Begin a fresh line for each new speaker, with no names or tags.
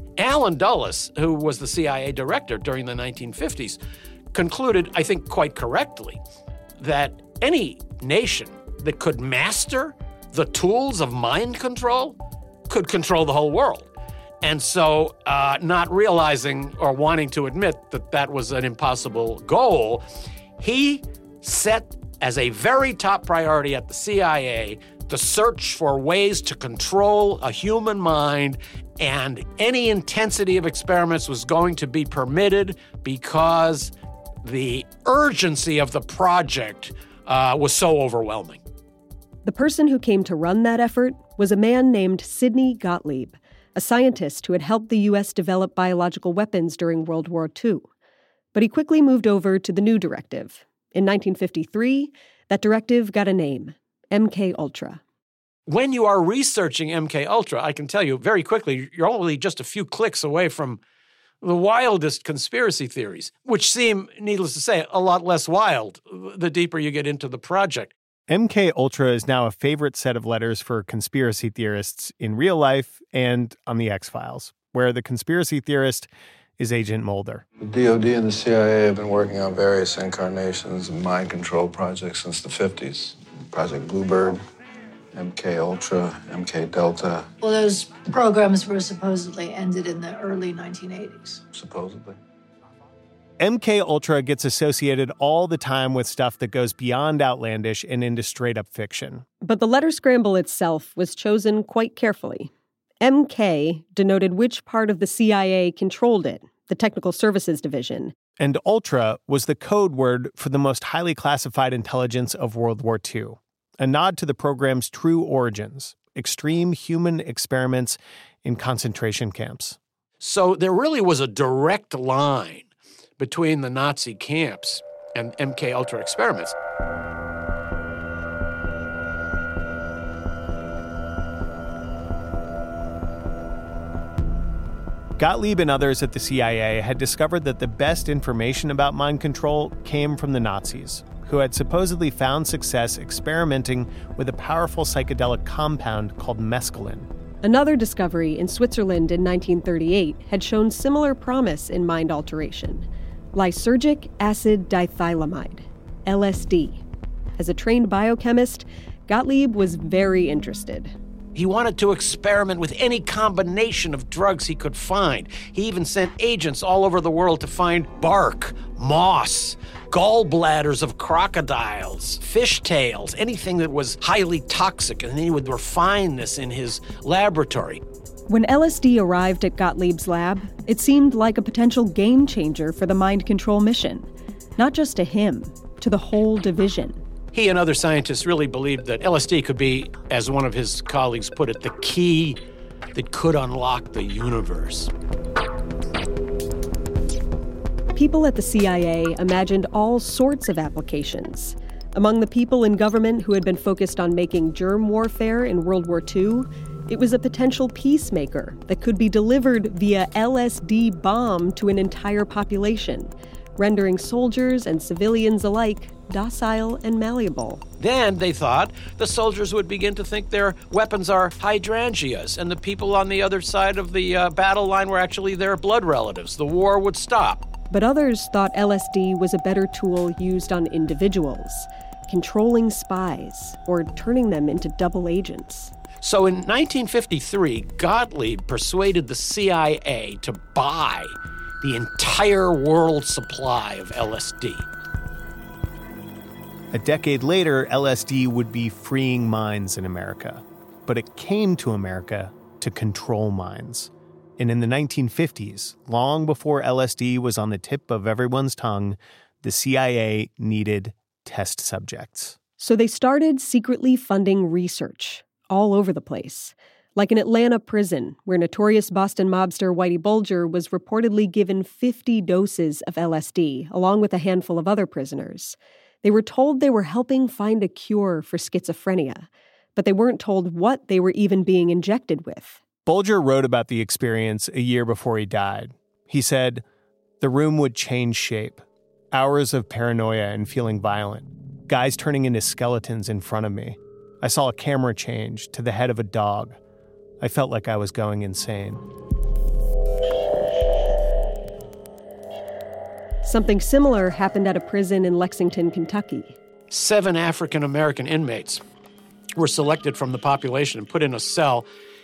Allen Dulles, who was the CIA director during the 1950s, concluded, I think quite correctly, that any nation that could master the tools of mind control could control the whole world. And so, uh, not realizing or wanting to admit that that was an impossible goal, he set as a very top priority at the CIA the search for ways to control a human mind, and any intensity of experiments was going to be permitted because the urgency of the project uh, was so overwhelming.
The person who came to run that effort was a man named Sidney Gottlieb, a scientist who had helped the U.S. develop biological weapons during World War II. But he quickly moved over to the new directive. In 1953, that directive got a name MK Ultra.
When you are researching MK Ultra, I can tell you very quickly, you're only just a few clicks away from the wildest conspiracy theories, which seem, needless to say, a lot less wild the deeper you get into the project.
MK Ultra is now a favorite set of letters for conspiracy theorists in real life and on the X-Files, where the conspiracy theorist is Agent Mulder.
The DoD and the CIA have been working on various incarnations of mind control projects since the 50s. Project Bluebird, MK Ultra, MK Delta.
Well, those programs were supposedly ended in the early 1980s.
Supposedly.
MK Ultra gets associated all the time with stuff that goes beyond outlandish and into straight up fiction.
But the letter scramble itself was chosen quite carefully. MK denoted which part of the CIA controlled it, the Technical Services Division.
And Ultra was the code word for the most highly classified intelligence of World War II, a nod to the program's true origins extreme human experiments in concentration camps.
So there really was a direct line between the Nazi camps and MK Ultra experiments.
Gottlieb and others at the CIA had discovered that the best information about mind control came from the Nazis, who had supposedly found success experimenting with a powerful psychedelic compound called mescaline.
Another discovery in Switzerland in 1938 had shown similar promise in mind alteration lysergic acid diethylamide, LSD. As a trained biochemist, Gottlieb was very interested.
He wanted to experiment with any combination of drugs he could find. He even sent agents all over the world to find bark, moss, gallbladders of crocodiles, fish tails, anything that was highly toxic, and then he would refine this in his laboratory.
When LSD arrived at Gottlieb's lab, it seemed like a potential game changer for the mind control mission. Not just to him, to the whole division.
He and other scientists really believed that LSD could be, as one of his colleagues put it, the key that could unlock the universe.
People at the CIA imagined all sorts of applications. Among the people in government who had been focused on making germ warfare in World War II, it was a potential peacemaker that could be delivered via LSD bomb to an entire population, rendering soldiers and civilians alike docile and malleable.
Then, they thought, the soldiers would begin to think their weapons are hydrangeas, and the people on the other side of the uh, battle line were actually their blood relatives. The war would stop.
But others thought LSD was a better tool used on individuals, controlling spies or turning them into double agents.
So in 1953, Gottlieb persuaded the CIA to buy the entire world supply of LSD.
A decade later, LSD would be freeing minds in America. But it came to America to control minds. And in the 1950s, long before LSD was on the tip of everyone's tongue, the CIA needed test subjects.
So they started secretly funding research all over the place. Like an Atlanta prison, where notorious Boston mobster Whitey Bulger was reportedly given 50 doses of LSD, along with a handful of other prisoners. They were told they were helping find a cure for schizophrenia, but they weren't told what they were even being injected with.
Bulger wrote about the experience a year before he died. He said, The room would change shape. Hours of paranoia and feeling violent. Guys turning into skeletons in front of me. I saw a camera change to the head of a dog. I felt like I was going insane.
Something similar happened at a prison in Lexington, Kentucky.
Seven African American inmates were selected from the population and put in a cell